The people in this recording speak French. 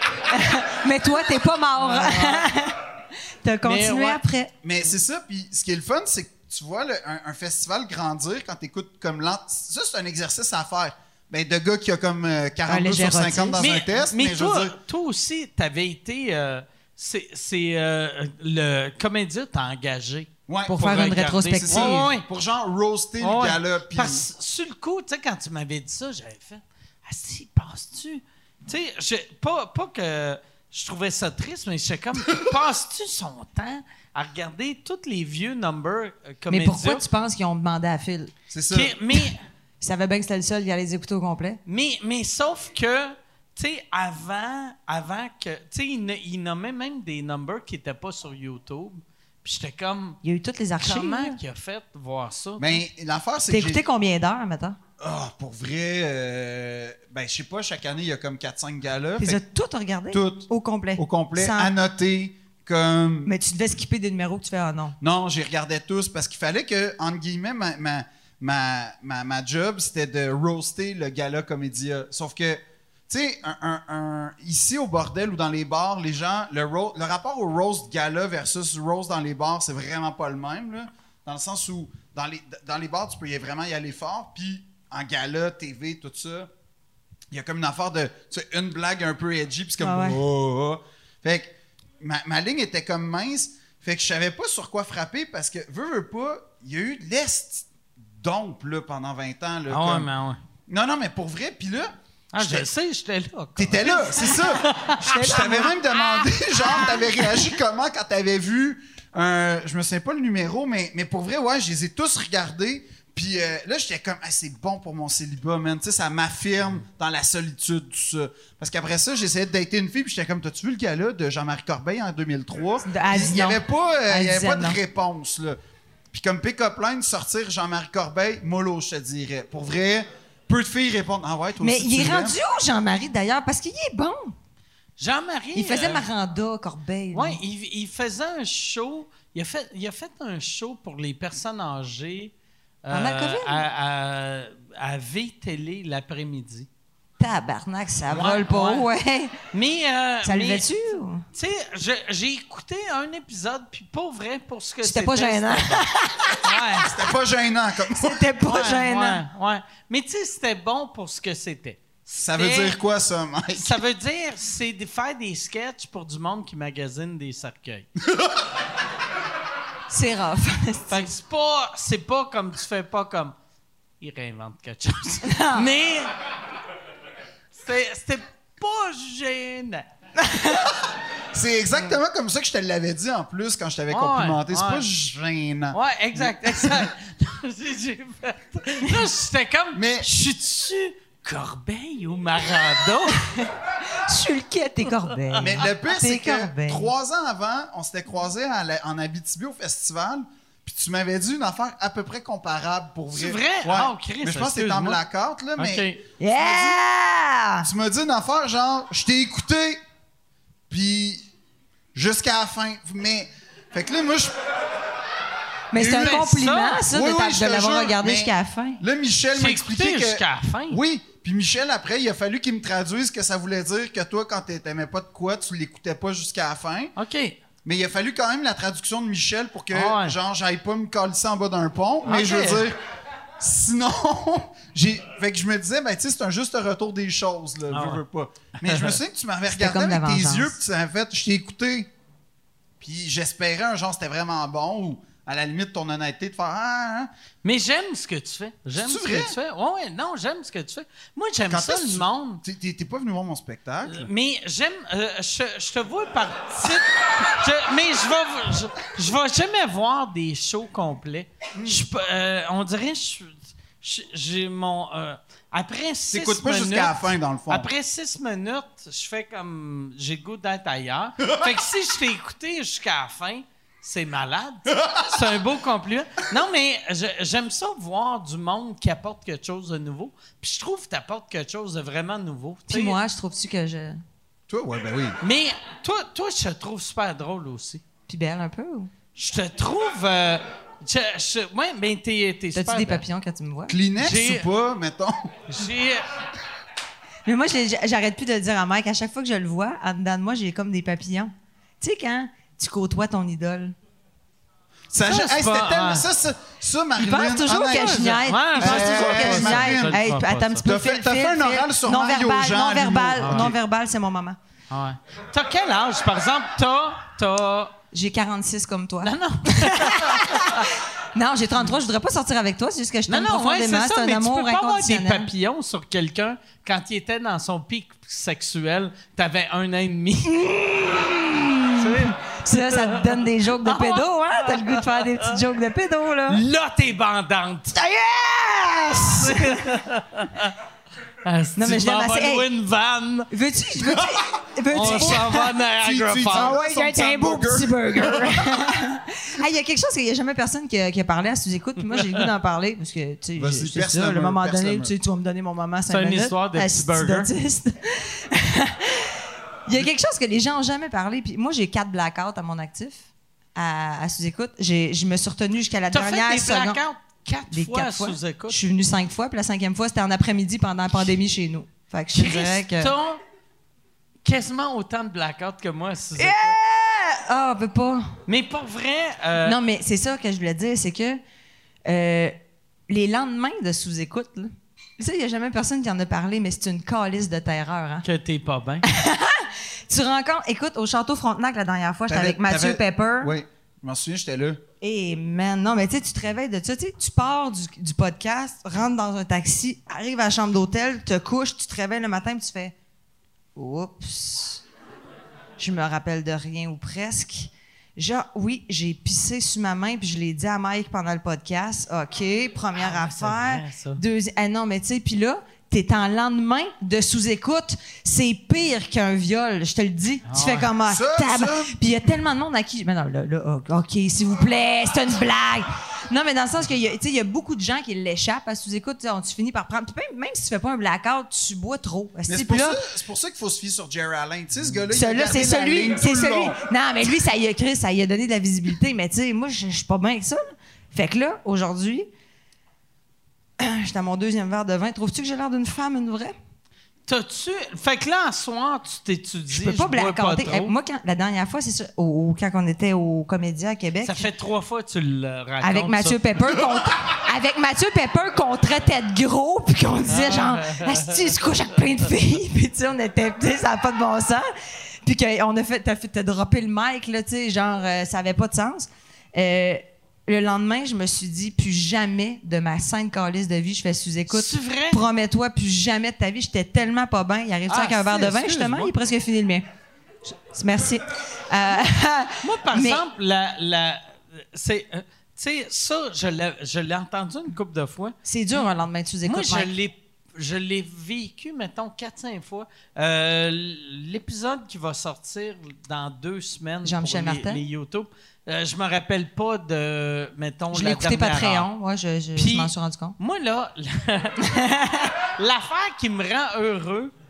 Mais toi, t'es pas mort. T'as continué Mais ouais. après. Mais c'est ça, puis ce qui est le fun, c'est que tu vois le- un, un festival grandir quand t'écoutes comme l'an... Ça, c'est un exercice à faire. Ben, de gars qui a comme euh, 42 léger sur 50 dans mais, un test, mais, mais je veux toi, dire... toi aussi, t'avais été. euh, c'est c'est, euh, le comédien t'a engagé. Ouais, Pour faire une regarder. C'est rétrospective. ça, Ouais, ouais, ouais. pour genre roaster Ah ouais. le gala, puis... Parce que sur le coup, tu sais, quand tu m'avais dit ça, j'avais fait Ah si, penses-tu Tu sais, je- pas, pas que je trouvais ça triste, mais j'étais comme Passes-tu son temps à regarder tous les vieux numbers euh, comme Mais pourquoi tu penses qu'ils ont demandé à Phil? C'est ça. mais, Ils savaient bien que c'était le seul, ils allaient les écouter au complet. mais, mais sauf que, tu sais, avant, avant que. Tu sais, il, n- il nommait même des numbers qui n'étaient pas sur YouTube. Puis j'étais comme Il y a eu toutes les archives. Comment là. qu'il a fait de voir ça Mais l'affaire, c'est T'as que... écouté j'ai- combien d'heures, maintenant? Ah, pour vrai, euh, ben, je sais pas, chaque année, il y a comme 4-5 galas. Tu les fait as toutes regardées? Toutes. Au complet. Au complet, Sans- annoté, comme... Mais tu devais skipper des numéros que tu fais, ah non. Non, j'y regardais tous parce qu'il fallait que, entre guillemets, ma, ma, ma, ma, ma job, c'était de roaster le gala comédia. Sauf que, tu sais, un, un- un- ici au bordel ou dans les bars, les gens, le, ro- le rapport au roast gala versus roast dans les bars, c'est vraiment pas le même. là. Dans le sens où, dans les, dans les bars, tu peux y- vraiment y aller fort, puis en gala, TV, tout ça, il y a comme une affaire de tu sais, une blague un peu edgy, puis c'est comme. Ah ouais. Oh, oh, oh. Fait que ma, ma ligne était comme mince, fait que je savais pas sur quoi frapper parce que, veux, veux pas, il y a eu de l'est dompe là, pendant 20 ans. Là, Ah ouais, comme- mais ouais. Non, non, mais pour vrai, puis là. Ah, je j'étais- le sais, j'étais là. quoi. T'étais là, c'est ça. Je t'avais même demandé, Ah! genre, t'avais réagi comment quand t'avais vu un. Je me souviens pas le numéro, mais, mais pour vrai, ouais, je les ai tous regardés. Puis euh, là, j'étais comme, ah, c'est bon pour mon célibat, man. Tu sais, ça m'affirme dans la solitude, tout ça. Parce qu'après ça, j'essayais de dater une fille, puis j'étais comme, t'as-tu vu le gars-là de Jean-Marie Corbeil en 2003? De- elle dit Il n'y non. avait pas, euh, Elle il y avait disait pas de non. réponse, là. Puis comme pick-up line, sortir Jean-Marie Corbeil, mollo, je te dirais. Pour vrai, peu de filles répondent, ah ouais, toi Mais aussi, il tu est l'aimes? rendu où, Jean-Marie, d'ailleurs? Parce qu'il est bon. Jean-Marie. Il faisait euh, Maranda, Corbeil. Oui, non? il, il faisait un show. Il a, fait, il a fait un show pour les personnes âgées euh, Pendant le COVID? à, à, à V-Télé l'après-midi. Tabarnak, ça Ouais, vole pas, ouais. ouais. Mais, euh, Ça mais, levait-tu? ou? Tu sais, je- j'ai écouté un épisode, puis pas vrai pour ce que c'était. C'était pas gênant. Ouais, C'était pas gênant comme C'était pas ouais, gênant. ouais, ouais. Mais tu sais, c'était bon pour ce que c'était. Ça veut C'était- dire quoi ça, Mike? Ça veut dire, c'est de faire des sketchs pour du monde qui magasine des cercueils. C'est rough. Fait que c'est pas, c'est pas comme tu fais pas comme il réinvente quelque chose. Mais c'était c'était pas gênant. c'est exactement comme ça que je te l'avais dit en plus quand je t'avais Ouais, complimenté. C'est ouais. pas gênant. Ouais, exact, exact. J'ai- J'ai fait. Là, j'étais comme. Mais- Je suis-tu Corbeil ou Marado? Je suis le quai, t'es corbeil. Mais Ah, le pire, T'es c'est que corbeil. trois ans avant, on s'était croisés à la- en Abitibi au festival, puis tu m'avais dit une affaire à peu près comparable pour vrai. C'est vrai? Ah, oh, Christ, Mais je pense que c'était en excuse-moi. blackout, là, mais OK. Yeah! tu m'as dit une affaire genre, je t'ai écouté, puis jusqu'à la fin. Mais, fait que là, moi, je. Mais c'est un Mais ça- compliment, ça, Oui, de, oui, ta- je de te l'avoir jure, regardé mais- jusqu'à la fin. Là, Michel m'a J'ai expliqué écouté que. jusqu'à la fin. Oui, puis Michel, après, il a fallu qu'il me traduise que ça voulait dire que toi, quand t'a- t'aimais pas de quoi, tu l'écoutais pas jusqu'à la fin. OK. Mais il a fallu quand même la traduction de Michel pour que, Ah ouais. genre, j'aille pas me calisser en bas d'un pont. Mais Ok. je veux dire, sinon, j'ai. Fait que je me disais, ben, tu sais, c'est un juste retour des choses, là. Ah veux, ouais. veux pas. Mais je me souviens que tu m'avais regardé comme avec la tes vengeance. yeux, puis tu m'avais fait, je t'ai écouté. Puis j'espérais un genre, c'était vraiment bon, ou à la limite, ton honnêteté de faire, ah, ah, ah. Mais j'aime ce que tu fais. J'aime C'est-tu ce vrai? que tu fais. Ouais, ouais, non, j'aime ce que tu fais. Moi, j'aime Quand ça, est-ce que le tu- monde. T'es- T'es t'es pas venu voir mon spectacle? Mais j'aime. euh, je, je te vois par titre. Je- mais je vais, je, je vais jamais voir des shows complets. Je suis pas- euh, on dirait je- je- j'ai mon. euh, après six minutes. T'écoutes pas jusqu'à la fin, dans le fond. Après six minutes, je fais comme. J'ai le goût d'être ailleurs. fait que si je t'ai écouté jusqu'à la fin, c'est malade. C'est un beau compliment. Non, mais je- j'aime ça voir du monde qui apporte quelque chose de nouveau. Puis je trouve que tu apportes quelque chose de vraiment nouveau. Tu Puis sais, moi, je trouve-tu que je. Toi, ouais, ben oui. mais toi, toi, je te trouve super drôle aussi. Puis belle un peu ou? Je te trouve. euh, je, je- ouais, mais t'es, t'es super. T'as-tu des belle. papillons quand tu me vois? J'ai- Kleenex ou pas, mettons? J'ai- Mais moi, j'ai- j'arrête plus de le dire à Mike. À chaque fois que je le vois, en dedans de moi, j'ai comme des papillons. Tu sais, quand tu côtoies ton idole, Ça, Ça, hey, c'est c'était pas- ah. tellement- ouais. ça, ça, ça, Il Marilyn, pense toujours honnêtement, qu'elle gignette. Ouais, Il je- pense toujours euh, qu'elle Marine, gignette. Hey, je le attends un petit peu. T'as fait- Phil, t'as fait Phil, un oral sur Non Mario verbal, Jean non Lino. verbal, Ah, ok. non verbal, c'est mon maman. ouais. T'as quel âge, par exemple? T'as. t'as... J'ai 46 comme toi. Non, non. Non, j'ai 33, je voudrais pas sortir avec toi, c'est juste que je Non, t'aime non, ouais, c'est profondément, ça, c'est un mais tu amour peux pas avoir des inconditionnel. papillons sur quelqu'un quand il était dans son pic sexuel, t'avais un an et demi. Ça, ça te donne des jokes de Ah, pédo, hein? T'as le goût de faire des petites jokes de pédo, là. Là, t'es bandante. Yes! Ah, Non, mais je l'aime assez. Hey. une vanne. Veux-tu, veux-tu, veux-tu? On s'en va à Niagara Tu- tu- Falls. Ah ouais, il y a un beau petit burger. Il y a quelque chose qu'il n'y a jamais personne qui a, qui a parlé à sous-écoute, puis moi, j'ai le goût d'en parler, parce que, tu sais, Vas-y, je- c'est perce ça, la le main, moment perce la donné, main. tu sais, tu vas me donner mon maman C'est 5 une minutes. Ah, histoire de Asti petit burger. d'autiste. Il y a quelque chose que les gens n'ont jamais parlé, puis moi, j'ai quatre blackouts à mon actif, à, à sous-écoute. J'ai- Je me suis retenue jusqu'à la T'as dernière fait des seconde. placards quatre Des fois quatre fois. sous écoute. Je suis venue cinq fois, puis la cinquième fois, c'était en après-midi pendant la pandémie chez nous. Fait que je te dirais que... Christon, quasiment autant de blackouts que moi. si c'est- Ah, on peut pas... Mais pour vrai, euh, Non, mais c'est ça que je voulais dire, c'est que euh, les lendemains de sous-écoute, là, ça, il n'y a jamais personne qui en a parlé, mais c'est une calice de terreur. Hein? que t'es pas bien. Tu rencontres, écoute, au Château Frontenac la dernière fois, j'étais T'avais- avec Mathieu t'avais- Pepper. Oui, je m'en souviens, j'étais là. Et man, non, mais tu sais, tu te réveilles de ça. Tu sais, tu pars du, du podcast, rentres dans un taxi, arrives à la chambre d'hôtel, te couches, tu te réveilles le matin, puis tu fais Oups, je me rappelle de rien ou presque. Genre, oui, j'ai pissé sur ma main, puis je l'ai dit à Mike pendant le podcast. OK, première Ah ouais, c'est affaire. vrai, ça. Deuxième. Ah non, mais tu sais, puis là, t'es en lendemain de sous-écoute. C'est pire qu'un viol, je te le dis. tu fais comme ah, Ça, tab- ça. puis il y a tellement de monde à qui. Mais non, là, là, oh, OK, s'il vous plaît, c'est une blague. Non, mais dans le sens qu'il y, a- tu sais, il y a beaucoup de gens qui l'échappent à sous-écoute. Tu sais, on- Tu finis par prendre. puis Même, même si tu fais pas un blackout, tu bois trop. Mais c'est Puis pour, là, ça- c'est pour ça qu'il faut se fier sur Jerry Allen. Tu sais, ce gars-là, il a celui-là, gardé c'est la celui. ligne tout C'est le celui. long. Non, mais lui, ça y a créé, ça y a donné de la visibilité. Mais tu sais, moi, je je suis pas bien avec ça. là. Fait que là, aujourd'hui, j'étais à mon deuxième verre de vin. Trouves-tu que j'ai l'air d'une femme, une vraie? T'as-tu. Fait que là, en soir, tu t'étudies. Je peux pas bois blackout. trop. Moi, quand, la dernière fois, c'est sûr, au- au- quand on était au Comédien à Québec. Ça fait trois fois que tu le racontes. avec Mathieu ça. Pepper qu'on avec Mathieu Pepper qu'on traitait de gros puis qu'on disait Ah, genre Asti, il se couche avec plein de filles puis tu sais on était tu sais, ça n'a pas de bon sens puis qu'on a fait t'as fait t'as droppé le mic là tu sais genre euh, ça avait pas de sens Euh, le lendemain je me suis dit plus jamais de ma sainte calice de vie je fais sous écoute C'est vrai? promets-toi plus jamais de ta vie j'étais tellement pas bien il arrive ça Ah, avec un verre si, de vin justement excuse-moi. il est presque fini le mien Je- merci Euh, Moi, par mais- exemple, la, la- c'est, euh, tu sais, ça, je l'ai, je l'ai entendu une couple de fois. C'est dur un lendemain, tu nous Moi, écoutes. je Mike. l'ai, je l'ai vécu, mettons, 4-5 fois. Euh, l'épisode qui va sortir dans deux semaines Jean-Michel pour les, Martin. les YouTube, euh, je me rappelle pas de, mettons, Je la l'ai écouté dernière heure. Patreon. hein. Ouais, je, je, je Puis- m'en suis rendu compte. Moi, là, l'affaire qui me rend heureux